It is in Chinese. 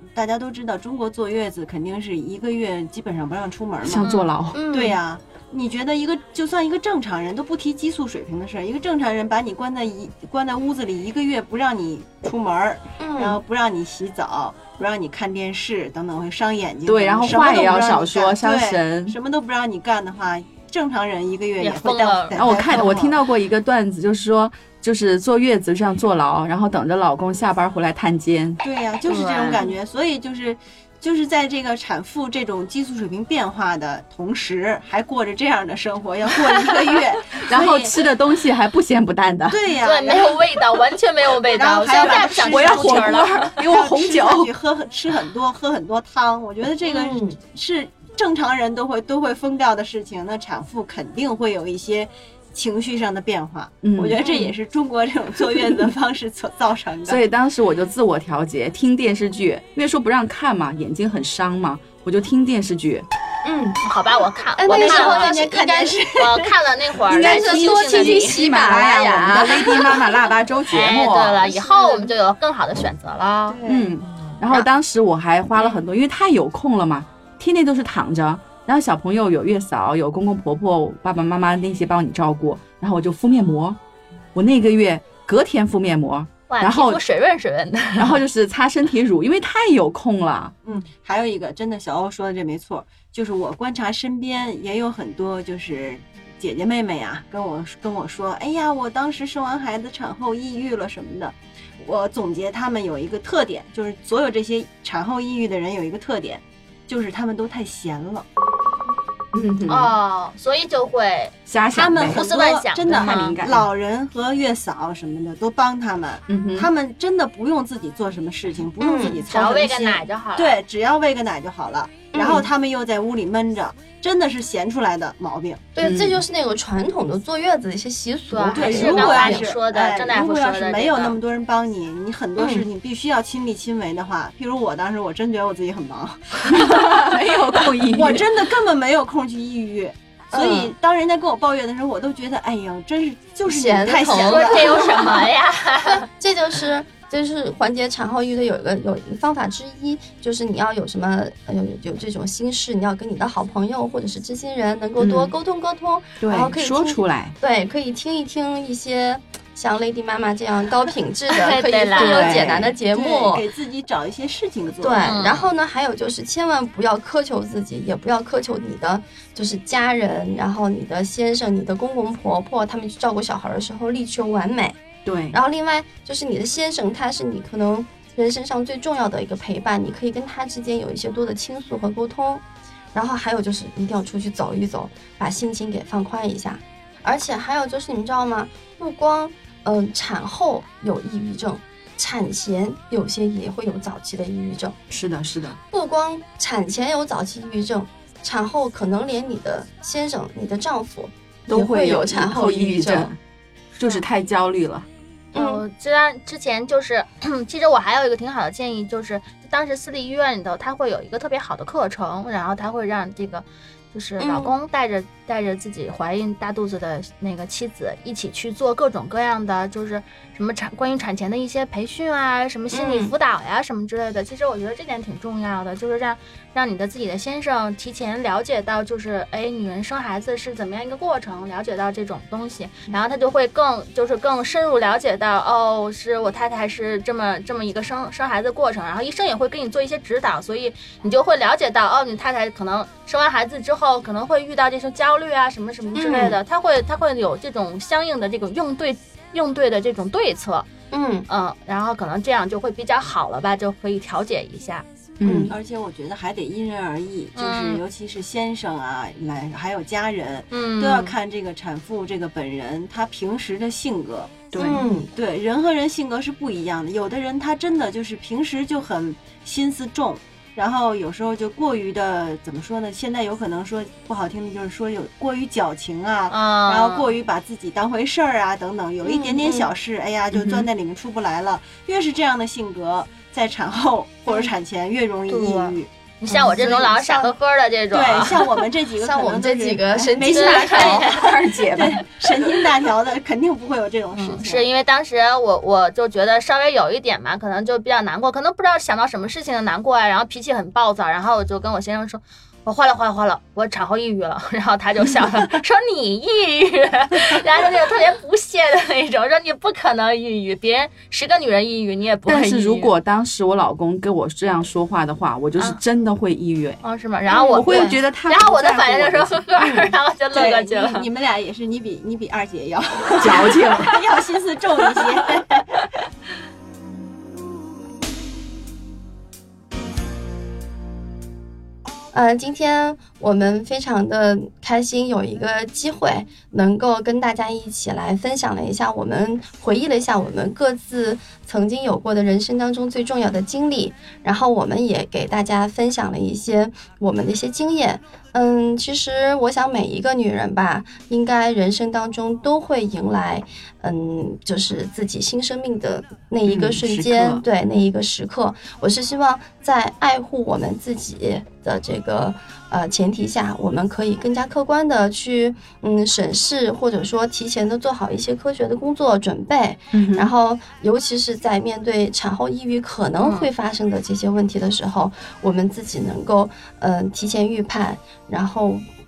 大家都知道，中国坐月子肯定是一个月基本上不让出门嘛。像坐牢。嗯，对呀、你觉得一个就算一个正常人都不提激素水平的事儿，一个正常人把你关在一关在屋子里一个月，不让你出门儿，嗯嗯然后不让你洗澡，不让你看电视等等，会伤眼睛。 对，然后什么话都也不要让少你说，干伤对神。什么都不让你干的话，正常人一个月也会疯带了带然后我带看疯我了听到过一个段子，就是说，就是坐月子上坐牢，然后等着老公下班回来探监。对呀、就是这种对感觉。所以就是，就是在这个产妇这种激素水平变化的同时，还过着这样的生活，要过一个月， 然后所以吃的东西还不咸不淡的，对呀、对，然没后有味道，完全没有味然 道。后我还现要在不想吃吃哎我要猪蹄火儿了。 锅，给我红吃酒下。去喝很吃很多，喝很多汤。我觉得这个嗯是正常人都会都会疯掉的事情，那产妇肯定会有一些。情绪上的变化，嗯我觉得这也是中国这种坐月子的方式所造成的。所以当时我就自我调节，听电视剧，因为说不让看嘛，眼睛很伤嘛，我就听电视剧。嗯，好吧，我看，哎我那个看时候了，人家应看该电是我看了那会儿，应该来自是星多星的听你听喜马 马拉拉雅雅，我们的 Lady 妈妈腊八粥节哎，目。啊对了，以后我们就有更好的选择了。嗯，然后当时我还花了很多，因为太有空了嘛，天天都是躺着。然后小朋友有月嫂，有公公婆婆、爸爸妈妈那些帮你照顾，然后我就敷面膜，我那个月隔天敷面膜，哇，然后皮肤水润水润的，然后就是擦身体乳，因为太有空了。嗯，还有一个，真的小欧说的这没错，就是我观察身边也有很多就是姐姐妹妹啊，跟我跟我说，哎呀，我当时生完孩子产后抑郁了什么的。我总结他们有一个特点，就是所有这些产后抑郁的人有一个特点，就是他们都太闲了，嗯，哦，所以就会瞎想他们呗胡很思多乱想真的的太吗敏感了。老人和月嫂什么的都帮他们，嗯哼，他们真的不用自己做什么事情，不用自己嗯，只要操喂什个么心。奶就好了。，对，只要喂个奶就好了。嗯然后他们又在屋里闷着，真的是闲出来的毛病。对，这嗯哦就是那种传统的坐月子的一些习俗啊，对还是如刚果才要你是说的哎郑大夫如果要说是的没这有个那么多人帮你，你很多事嗯情必须要亲力亲为的话，譬如我当时我真觉得我自己很 忙，没有空抑郁。我真的根本没有空去抑郁。所嗯以当人家跟我抱怨的时候，我都觉得，哎呀，真是就是你闲们太头闲说了。这有什么呀？ 这就是就是缓解产后抑郁的有一个有一个方法之一，就是你要有什么有有有这种心事，你要跟你的好朋友或者是知心人能够多嗯沟通沟通，然后可对，以说听出来。对，可以听一听一些像 Lady 妈妈这样高品质的、可以对啦妇幼解难的节目对，。给自己找一些事情做。对，嗯然后呢，还有就是千万不要苛求自己，也不要苛求你的就是家人，然后你的先生、你的公公婆婆，他们去照顾小孩的时候力求完美。对，然后另外就是你的先生，他是你可能人身上最重要的一个陪伴，你可以跟他之间有一些多的倾诉和沟通。然后还有就是一定要出去走一走，把心情给放宽一下。而且还有就是你们知道吗？不光嗯、呃产后有抑郁症，产前有些也会有早期的抑郁症。是的，是的，不光产前有早期抑郁症，产后可能连你的先生、你的丈夫也会有产后抑郁症。，就是太焦虑了。嗯我知道之前就是，其实我还有一个挺好的建议，就是当时私立医院里头，它会有一个特别好的课程，然后它会让这个就是嗯老公带着、带着自己怀孕大肚子的那个妻子一起去做各种各样的，就是什么产关于产前的一些培训啊，什么心理嗯辅导呀、什么之类的。其实我觉得这点挺重要的，就是让让你的自己的先生提前了解到，就是哎，女人生孩子是怎么样一个过程，了解到这种东西，然后他就会更就是更深入了解到，哦，是我太太是这么这么一个生生孩子的过程，然后医生也会给你做一些指导，所以你就会了解到，哦，你太太可能生完孩子之后可能会遇到这些焦虑啊，什么什么之类的，他会他会有这种相应的这种应对应对的这种对策，嗯，嗯，然后可能这样就会比较好了吧，就可以调节一下，嗯，而且我觉得还得因人而异，就是嗯尤其是先生啊，来还有家人，嗯，都要看这个产妇这个本人她平时的性格。对，嗯对，人和人性格是不一样的。有的人他真的就是平时就很心思重，然后有时候就过于的怎么说呢？现在有可能说不好听的就是说有过于矫情啊，啊，然后过于把自己当回事儿啊等等，有一点点嗯嗯小事，哎呀就嗯钻哼在里面出不来了。越是这样的性格，在产后或者产前越容易抑对郁。你像我这种老是傻呵呵的这种，啊对，像我们这几个，像我们这几个神哎没经事哎大条，二姐吧对，神经大条的肯定不会有这种事嗯情。嗯是因为当时我我就觉得稍微有一点嘛，可能就比较难过，可能不知道想到什么事情的难过啊，然后脾气很暴躁，然后我就跟我先生说。我花了花了花了，我产后抑郁了， 然后他就笑了，说你抑郁， 然后就那种特别不屑的那种，说你不可能抑郁，别人十个女人抑郁你也不会抑郁。但是如果当时我老公跟我这样说话的话，我就是啊真的会抑郁。嗯哦是吗？然后我我会对觉得他不然在乎后我我的的情绪，反应就是呵呵， 然后就乐过对去了。你你们俩也是，你比你比二姐要 矫情。要心思重一 些。呃，今天我们非常的开心，有一个机会能够跟大家一起来分享了一下，我们回忆了一下我们各自曾经有过的人生当中最重要的经历，然后我们也给大家分享了一些我们的一些经验。嗯，其实我想每一个女人吧，应该人生当中都会迎来，嗯，就是自己新生命的那一个嗯瞬时间，刻对那一个时刻。我是希望在爱护我们自己的这个呃前提下，我们可以更加客观的去嗯审视，或者说提前的做好一些科学的工作准备。嗯然后，尤其是在面对产后抑郁可能会发生的这些问题的时候，我们自己能够嗯、呃提前预判，然后